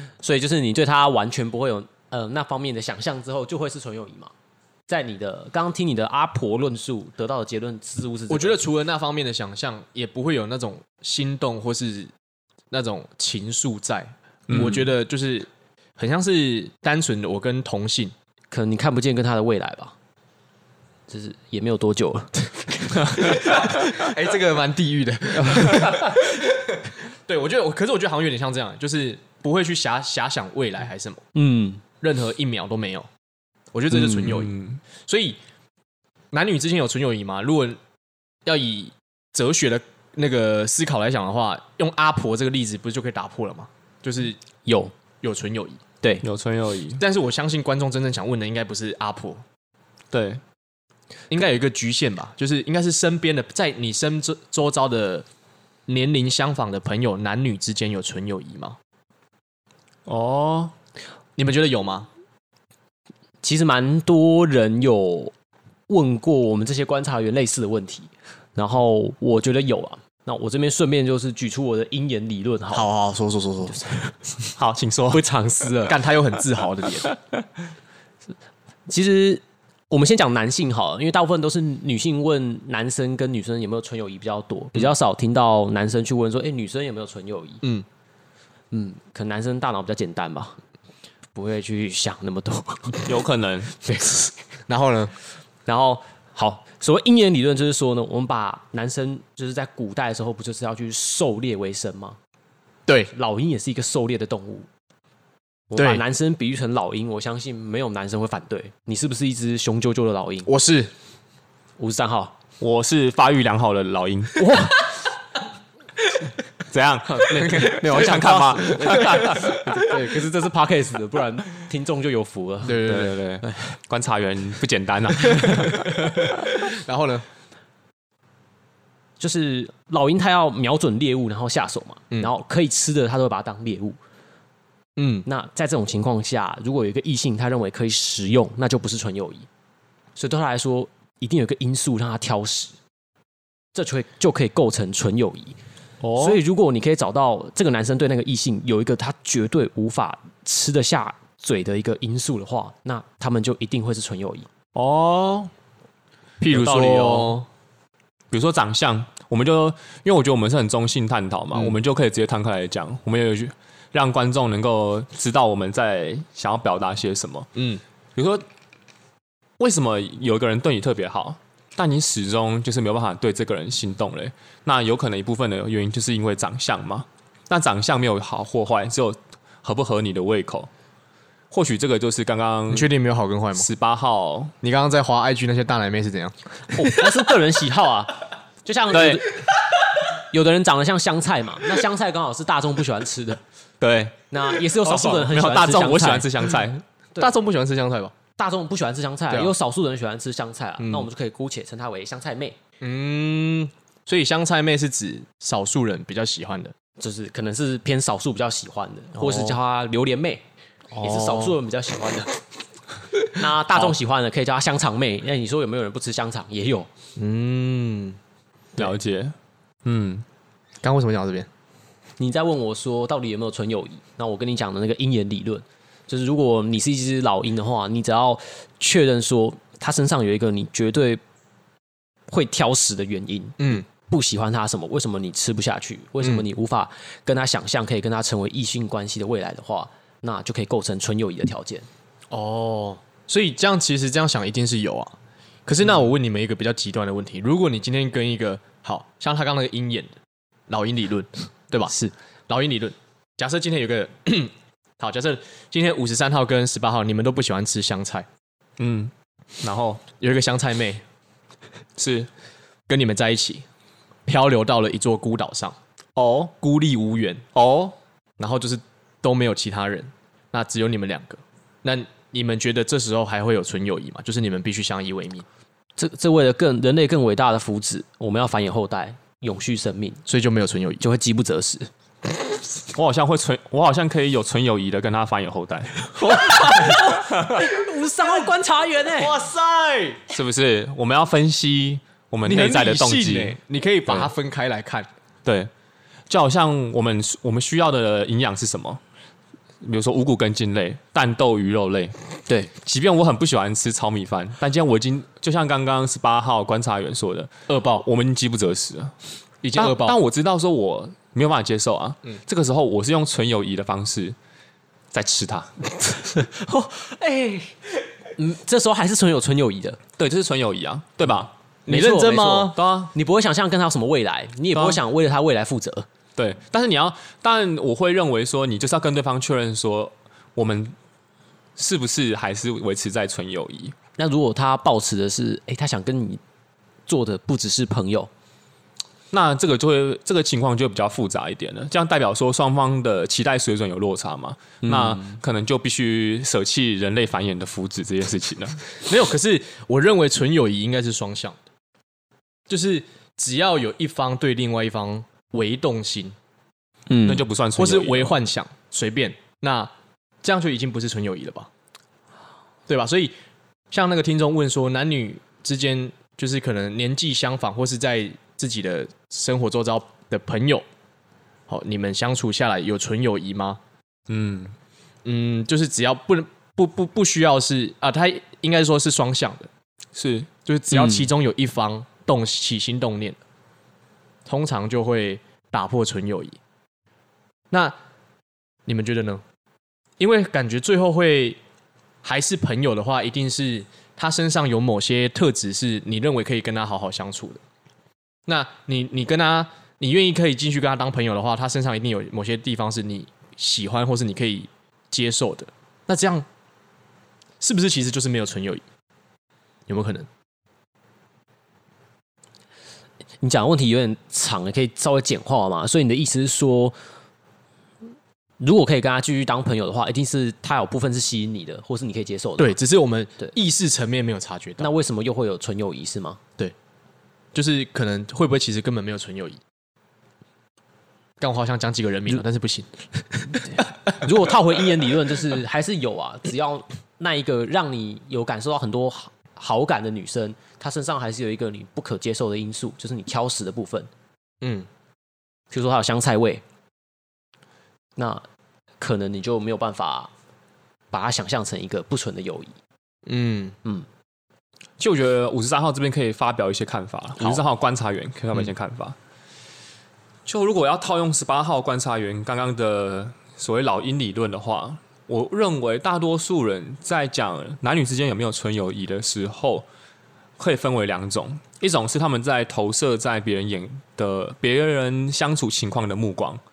所以就是你对他完全不会有呃那方面的想象之后，就会是纯友谊嘛？在你的刚刚听你的阿婆论述得到的结论，似乎是这个我觉得除了那方面的想象，也不会有那种心动或是那种情愫在。嗯我觉得就是很像是单纯的我跟同性，可能你看不见跟他的未来吧，就是也没有多久了。哎、这个蛮地狱的。 对，我觉得我，可是我觉得好像有点像这样，就是不会去遐遐想未来还是什么，嗯，任何一秒都没有。我觉得这是纯友谊。嗯所以男女之间有纯友谊吗？如果要以哲学的那个思考来讲的话，用阿婆这个例子不是就可以打破了吗？就是有有纯友谊，对，有纯友谊，但是我相信观众真正想问的应该不是阿婆，对，应该有一个局限吧，就是应该是身边的，在你身周周遭的年龄相仿的朋友，男女之间有纯友谊吗？哦，你们觉得有吗？其实蛮多人有问过我们这些观察员类似的问题，然后我觉得有啊。那我这边顺便就是举出我的鹰眼理论好了，好，说说说说，好，请说。不藏私了。干他有很自豪的脸，其实我们先讲男性好了，因为大部分都是女性问男生跟女生有没有纯友谊比较多，比较少听到男生去问说，哎、女生有没有纯友谊？嗯嗯，可能男生大脑比较简单吧，不会去想那么多。 有可能， 然后呢？然后，好，所谓鹰眼理论就是说呢，我们把男生就是在古代的时候，不就是要去狩猎为生吗？对，老鹰也是一个狩猎的动物。我对把男生比喻成老鹰，我相信没有男生会反对。你是不是一只雄赳赳的老鹰？我是五十三号，我是发育良好的老鹰。 怎样？没有想看吗？对，可是这是 podcast 的，不然听众就有福了。对对对，对对对，观察员不简 单啊。然后呢？就是老鹰它要瞄准猎物，然后下手嘛，然后可以吃的它都会把它当猎物。嗯，那在这种情况下，如果有一个异性他认为可以食用，那就不是纯友谊。所以对他来说，一定有一个因素让他挑食，这就会就可以构成纯友谊。哦所以如果你可以找到这个男生对那个异性有一个他绝对无法吃得下嘴的一个因素的话，那他们就一定会是纯友谊。哦，譬如有道说，理哦比如说长相，我们就因为我觉得我们是很中性探讨嗯嘛，我们就可以直接摊开来讲，我们也有去让观众能够知道我们在想要表达些什么。嗯，比如说，为什么有一个人对你特别好，但你始终就是没有办法对这个人心动嘞？那有可能一部分的原因就是因为长相嘛。那长相没有好或坏，只有合不合你的胃口。或许这个就是刚刚你确定没有好跟坏吗？十八号你刚刚在滑 IG 那些大奶妹是怎样？哦， 那是个人喜好啊，就像有的 对有的人长得像香菜嘛，那香菜刚好是大众不喜欢 吃的，对，那也是有少数的人很哦没喜有欢吃大香众，我喜菜欢吃香 菜。对大众不喜欢吃香菜吧？大众不喜欢吃香菜、对啊也有少数人喜欢吃香菜嗯啊，那我们就可以姑且称她为香菜妹，嗯，所以香菜妹是指少数人比较喜欢的。就是可能是偏少数比较喜欢的，哦或是叫她榴莲妹，也是少数人比较喜欢的。那大众喜欢的可以叫她香肠妹，那你说有没有人不吃香肠？也有，嗯，了解，嗯，刚刚为什么讲到这边？你在问我说到底有没有纯友谊？那我跟你讲的那个鹰眼理论，就是如果你是一只老鹰的话，你只要确认说它身上有一个你绝对会挑食的原因，嗯，不喜欢它什么，为什么你吃不下去，为什么你无法跟他想象可以跟他成为异性关系的未来的话，那就可以构成纯友谊的条件。哦，所以这样其实这样想一定是有啊。可是那我问你们一个比较极端的问题：如果你今天跟一个好像他刚那个鹰眼的老鹰理 论，对吧？是老鹰理论。假设今天有个 好，假设今天五十三号跟十八号你们都不喜欢吃香菜，嗯，然后有一个香菜妹是跟你们在一起，漂流到了一座孤岛上，哦孤立无援，哦，然后就是都没有其他人，那只有你们两个。那你们觉得这时候还会有纯友谊吗？就是你们必须相依为命，这这为了更人类更伟大的福祉，我们要繁衍后代，永续生命，所以就没有纯友谊。就会饥不择食。我好像会存，我好像可以有纯友谊的跟他繁衍后代，五三号观察员哎、哇塞，是不是？我们要分析我们内在的动机，欸欸你可以把它分开来看。对，就好像我们我们需要的营养是什么？比如说五谷根茎类、蛋豆鱼肉类。对，即便我很不喜欢吃糙米饭，但既然我已经就像刚刚十八号观察员说的，恶报我们已经饥不择食了。已经恶但报，但我知道说我没有办法接受啊。嗯这个时候我是用纯友谊的方式在吃它。哎，嗯，这时候还是纯有纯友谊的，对，这是纯友谊啊，对吧？你没错认真？没吗错？对啊，你不会想象跟他有什么未来，你也不对会啊想为了他未来负责。对。但是你要，但我会认为说，你就是要跟对方确认说，我们是不是还是维持在纯友谊？那如果他抱持的是，哎，他想跟你做的不只是朋友，那这个就会这个情况就比较复杂一点了。这样代表说双方的期待水准有落差嘛？嗯那可能就必须舍弃人类繁衍的福祉这件事情了。没有，可是我认为纯友谊应该是双向的，就是只要有一方对另外一方为动心，嗯那就不算或纯是友谊了。为幻想，随便，那这样就已经不是纯友谊了吧？对吧？所以像那个听众问说，男女之间就是可能年纪相仿，或是在自己的生活周遭的朋友，好，你们相处下来有纯友谊吗？嗯，嗯，就是只要不能不不不需要是啊，他应该说是双向的，是就是只要嗯其中有一方动起心动念，通常就会打破纯友谊。那你们觉得呢？因为感觉最后会还是朋友的话，一定是他身上有某些特质是你认为可以跟他好好相处的。那你你跟他，你愿意可以继续跟他当朋友的话，他身上一定有某些地方是你喜欢或是你可以接受的。那这样是不是其实就是没有纯友谊？有没有可能？你讲的问题有点长，可以稍微简化嘛？所以你的意思是说，如果可以跟他继续当朋友的话，一定是他有部分是吸引你的，或是你可以接受的。，对，只是我们对意识层面没有察觉到，那为什么又会有纯友谊是吗？就是可能会不会其实根本没有纯友谊？但我好想讲几个人名了，但是不行。如果套回一言理论，就是 还是有啊，只要那一个让你有感受到很多好好感的女生，她身上还是有一个你不可接受的因素，就是你挑食的部分，嗯，比如说她有香菜味，那可能你就没有办法把它想象成一个不纯的友谊。嗯，其实我觉得五十三号这边可以发表一些看法，好五十三号观察员可以发表一些看法。就如果要套用十八号观察员刚刚的所谓老鹰理论的话，我认为大多数人在讲男女之间有没有纯友谊的时候，可以分为两种，一种是他们在投射在别人眼的别人相处情况的目光，